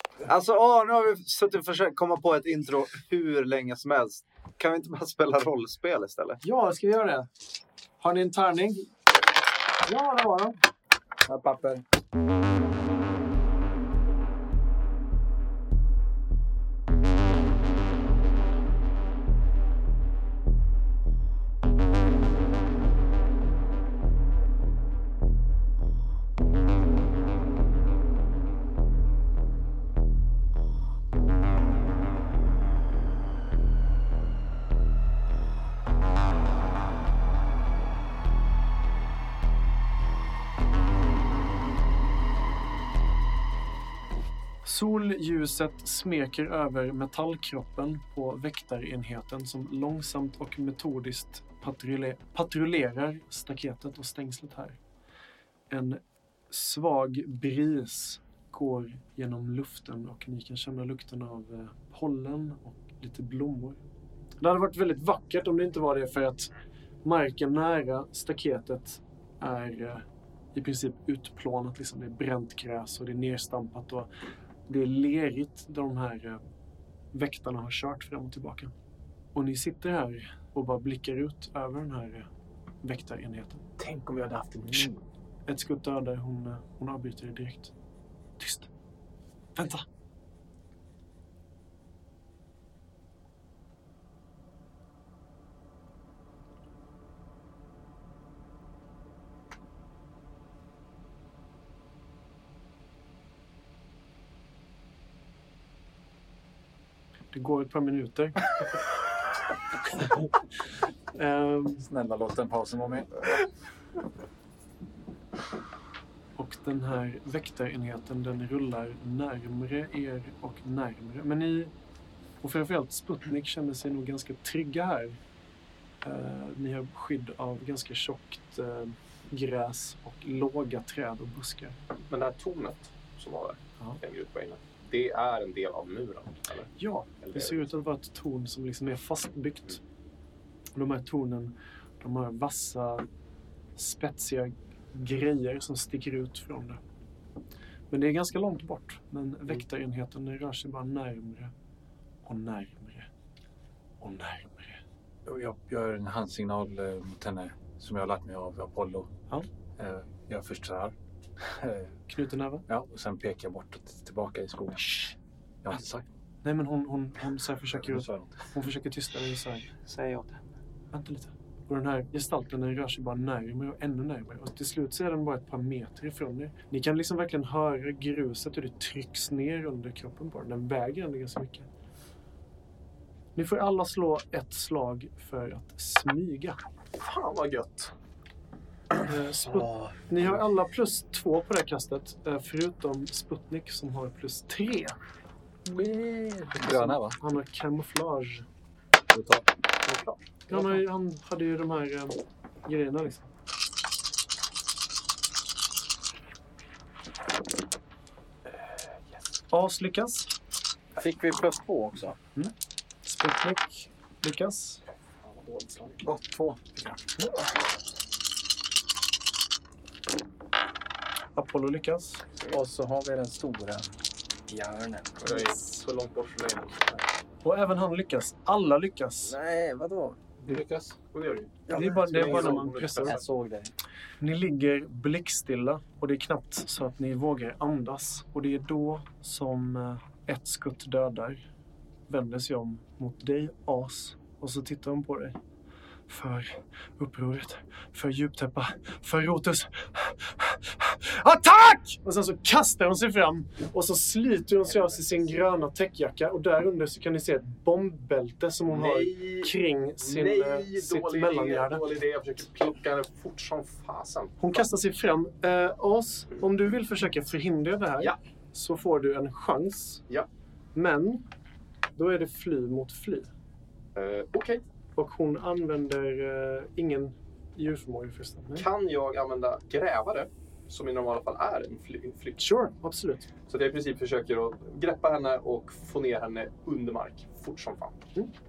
Alltså, åh, nu har vi suttit och försökt komma på ett intro hur länge som helst. Kan vi inte bara spela rollspel istället? Ja, ska vi göra det? Har ni en tärning? Ja, det har de. Här papper. Solljuset smeker över metallkroppen på väktarenheten som långsamt och metodiskt patrulle- patrullerar staketet och stängslet här. En svag bris går genom luften och ni kan känna lukten av eh, pollen och lite blommor. Det hade varit väldigt vackert om det inte var det för att marken nära staketet är eh, i princip utplånat. Liksom. Det är bränt gräs och det är nerstampat och det är lerigt där de här eh, väktarna har kört fram och tillbaka. Och ni sitter här och bara blickar ut över den här eh, väktarenheten. Tänk om vi hade haft en min. Ett skutt dödar, hon, eh, hon avbryter det direkt. Tyst! Vänta! Det går ett par minuter. Ehm, Snälla låt den pausen vara med. Och den här väktarenheten den rullar närmre er och närmre. Men ni, och framförallt Sputnik, känner sig nog ganska trygga här. Eh, ni har skydd av ganska tjockt eh, gräs och låga träd och buskar. Men det här tornet som var där, Ja. längre ut på ängen, det är en del av muren? Eller? Ja, eller det ser ut att vara ett torn som liksom är fastbyggt. De här tornen, de har vassa, spetsiga grejer som sticker ut från det. Men det är ganska långt bort. Men väktarenheten rör sig bara närmre och närmre och närmre. Jag gör en handsignal eh, mot henne som jag har lärt mig av Apollo. Ja. Eh, Jag först så här. Eh, Knuten näve? Ja, och sen pekar jag bortåt tillbaka i skogen. Jag har inte sagt Nej, men hon, hon, hon så här försöker så här långt. Hon försöker tysta dig och säger Säg åt vänta lite. Och den här gestalten den rör sig bara närmare och ännu närmare. Och till slut så är den bara ett par meter ifrån er. Ni kan liksom verkligen höra gruset hur det trycks ner under kroppen på den. Den väger ändå ganska mycket. Ni får alla slå ett slag för att smyga. Fan vad gött! Eh, Sput- Ni har alla plus två på det här kastet, eh, förutom Sputnik som har plus tre. Gröna va? Han har kamouflage. Då tar- Han, har, ju- han hade ju de här eh, grejerna liksom. Eh, As lyckas. Mm. Fick vi plus två också? Sputnik lyckas. Åh, Två. Apollo lyckas. Och så har vi den stora björnen. Jag är så långt bort från dig. Och även han lyckas. Alla lyckas. Nej, vadå? Du lyckas. Och det gör du ju. Det är bara, det är bara när man pressar. Jag såg dig. Ni ligger blickstilla och det är knappt så att ni vågar andas. Och det är då som eh, ett skutt dödar vänder sig om mot dig, As. Och så tittar hon på dig. För upproret, för djuptäppa, för Rotus. Attack! Och sen så kastar hon sig fram och så sliter hon sig av sig sin gröna täckjacka och där under så kan ni se ett bombbälte som hon har Nej! kring sin, Nej, eh, sitt dålig idé, mellangärde. dålig idé. Jag försöker plocka den fort som fasen. Hon kastar sig fram. Eh, As, om du vill försöka förhindra det här Mm. Ja. så får du en chans. Ja. Men då är det fly mot fly. Eh, Okej, Och hon använder eh, ingen djurförmåga förresten. Nej. kan jag använda grävare? Som i normala fall är en fly- en flykt. Sure, absolut. Så att jag i princip försöker att greppa henne och få ner henne under mark fort som fan.